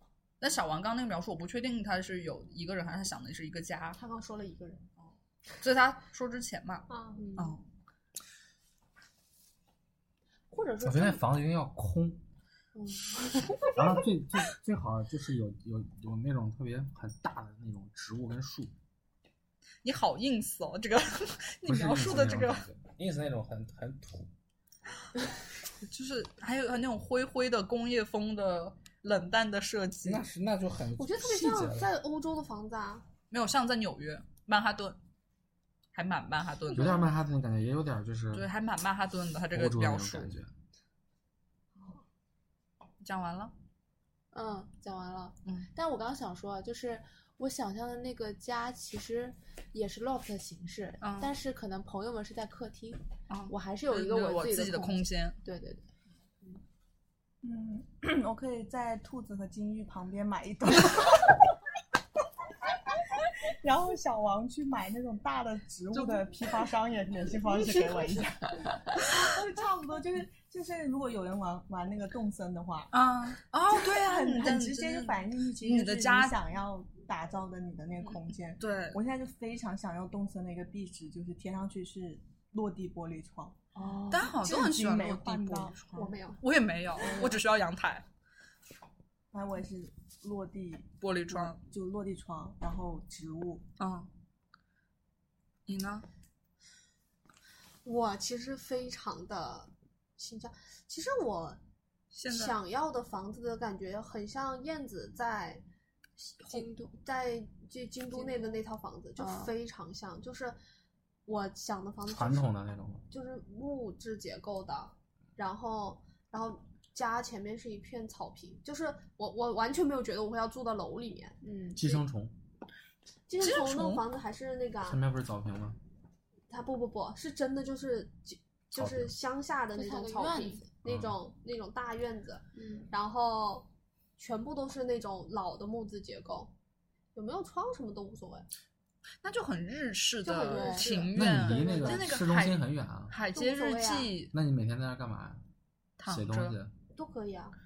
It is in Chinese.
但小王刚刚那个描述，我不确定他是有一个人还是他想的是一个家，他刚说了一个人所以他说之前嘛，啊，嗯，嗯，或者说我觉得那这么房子一定要空，嗯然后最最最好就是有有有那种特别很大的那种植物跟树，你好 ins 哦， 这个你不是描述的这个 ins 那种很很土，就是还有那种灰灰的工业风的冷淡的设计，那是那就很我觉得特别细节像了在欧洲的房子啊，没有像在纽约曼哈顿，还蛮曼哈顿有点的，曼哈顿的感觉，也有点就是对，还蛮曼哈顿的，他这欧个洲那描种述感觉。讲完了，嗯，讲完了。嗯，但我刚刚想说，啊就是我想象的那个家其实也是 loft 的形式，嗯但是可能朋友们是在客厅，嗯我还是有一就个是我自己的空空。间，对对对，嗯， 我可以在兔子和金玉旁边买一栋， 然后小王去买那种大的植物的批发商也联系方式给我一下，就差不多就是就是，如果有人玩玩那个动森的话，啊哦对啊，很你的很直接就反映你其实你就的是家嗯你想要打造的你的那个空间。对，我现在就非常想要动森的一个壁纸，就是贴上去是落地玻璃窗，哦但好多人喜欢至今没落地换玻到璃嗯窗，我没有，我也没有，我只需要阳台那我也是落地玻璃窗，就落地窗，然后植物。嗯，你呢？我其实非常的形象。其实我现在想要的房子的感觉很像燕子在京都在这京都内的那套房子，就啊非常像，就是我想的房子就是嗯传统的那种，就是木质结构的，然后然后家前面是一片草坪，就是我我完全没有觉得我会要住到楼里面。嗯，寄生虫寄金生虫那虫种房子还是那个啊前面不是草坪吗？它不不不是真的就是就就草是坪乡下的就那像种个草院坪子，那嗯种那种大院子，嗯然后全部都是那种老的木质结构，有没有窗什么都无所谓。那就很日式就很的日式庭那院，你离对那就那个市中海心很远啊，海街日记那你每天在那儿干嘛呀？躺写东着西，都可以啊，